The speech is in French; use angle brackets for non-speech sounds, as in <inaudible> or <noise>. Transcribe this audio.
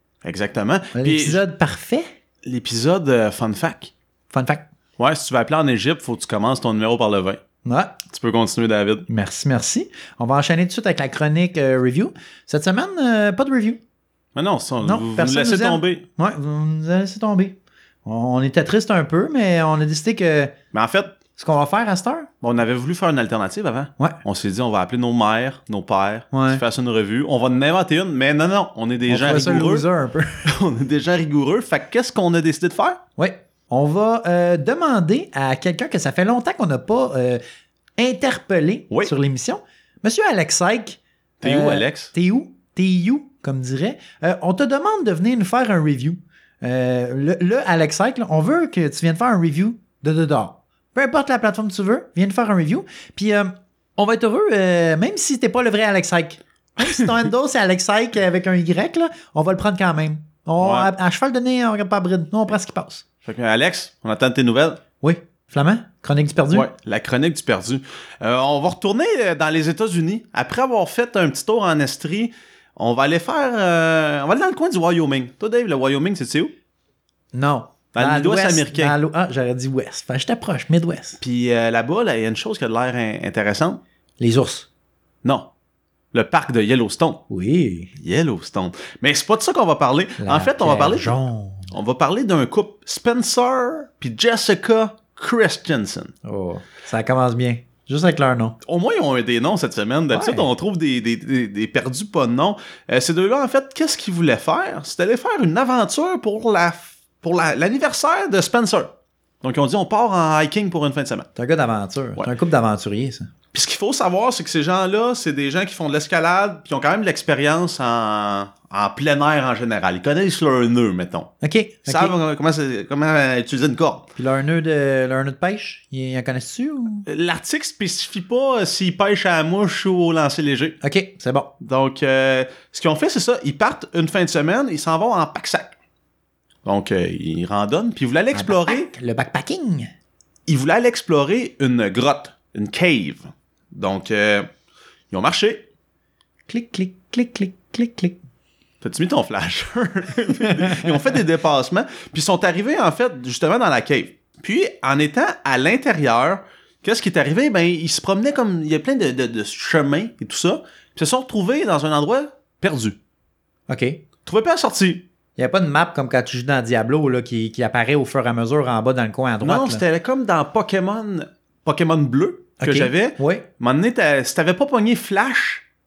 Exactement. Un Puis, épisode parfait. L'épisode euh, fun fact. Fun fact. Ouais, si tu veux appeler en Égypte, faut que tu commences ton numéro par le 20. Ouais. Tu peux continuer David. Merci, merci. On va enchaîner tout de suite avec la chronique euh, review. Cette semaine, euh, pas de review. Mais non, ça, on- Non, vous, vous personne laissez nous aime. tomber. Ouais, vous nous avez laissé tomber. On- On était triste un peu, mais on a décidé que Mais en fait, ce qu'on va faire à cette heure, on avait voulu faire une alternative avant. Ouais. On s'est dit, on va appeler nos mères, nos pères, Ouais. qui fassent une revue. On va en inventer une, mais non, non, on est des on gens trouvait ça rigoureux. loser un peu. <laughs> <laughs> on est des gens rigoureux. Fait que qu'est-ce qu'on a décidé de faire? ouais. On va euh, demander à quelqu'un que ça fait longtemps qu'on n'a pas euh, interpellé Oui. sur l'émission. Monsieur Alex Syke, T'es Euh, où, Alex? t'es où? T'es où, comme dirait. Euh, on te demande de venir nous faire un review. Euh, le, le Alex Syke, là, on veut que tu viennes faire un review de Dehors. Peu importe la plateforme que tu veux, viens nous faire un review. Puis euh, on va être heureux, euh, même si t'es pas le vrai Alex Syke. Même si <laughs> ton endo c'est Alex Syke avec un Y, là, on va le prendre quand même. On, Ouais. à, à cheval donné, on regarde pas à bride. Nous, on prend ce qui passe. Fait que, Alex, on attend tes nouvelles. Oui. Flamand, chronique du perdu. Ouais, la chronique du perdu. Euh, on va retourner euh, dans les États-Unis. Après avoir fait un petit tour en Estrie, on va aller faire. euh, on va aller dans le coin du Wyoming. Toi, Dave, le Wyoming, c'est où? Non. Dans le Midwest l'Ouest, américain. dans l'Ou- ah, j'aurais dit Ouest. Enfin, je t'approche, Midwest. Puis euh, là-bas, là, il y a une chose qui a de l'air in- intéressante. Les ours. Non. Le parc de Yellowstone. Oui. Yellowstone. Mais c'est pas de ça qu'on va parler. en fait, on va parler. Jaune. On va parler d'un couple. Spencer puis Jessica Christensen. Oh, ça commence bien. Juste avec leur nom. Au moins, ils ont eu des noms cette semaine. D'habitude, Ouais. on trouve des, des- des- des perdus pas de nom. Euh, ces deux-là, en fait, qu'est-ce qu'ils voulaient faire? C'était aller faire une aventure pour la pour la- l'anniversaire de Spencer. Donc, ils ont dit, on part en hiking pour une fin de semaine. C'est un gars d'aventure. Ouais. C'est un couple d'aventuriers, ça. Puis, ce qu'il faut savoir, c'est que ces gens-là, c'est des gens qui font de l'escalade, puis ils ont quand même de l'expérience en, en plein air en général. Ils connaissent leur nœud, mettons. OK. ok. Ils savent euh, comment, c'est- comment euh, utiliser une corde. Puis leur nœud de, leur nœud de pêche, ils en connaissent-tu ou? L'article spécifie pas euh, s'ils pêchent à la mouche ou au lancer léger. OK, c'est bon. Donc, euh, ce qu'ils ont fait, c'est ça. Ils partent une fin de semaine, ils s'en vont en pack-sac. Donc, euh, ils randonnent, puis ils voulaient aller explorer, Le backpacking. ils voulaient aller explorer une grotte, une cave. Donc, euh, ils ont marché. Clic, clic, clic, clic, clic, clic. T'as-tu mis ton flash? <laughs> ils ont fait des dépassements, puis ils sont arrivés, en fait, justement dans la cave. Puis, en étant à l'intérieur, qu'est-ce qui est arrivé? Ben, ils se promenaient comme... Il y a plein de, de- de chemins et tout ça. Puis, ils se sont retrouvés dans un endroit perdu. OK. Il Trouvaient pas la sortie. n'y a pas de map comme quand tu joues dans Diablo là, qui, qui apparaît au fur et à mesure en bas dans le coin à droite. Non, là. c'était comme dans Pokémon, Pokémon bleu que OK. j'avais. Oui. À un moment donné, t'as- si t'avais pas pogné Flash,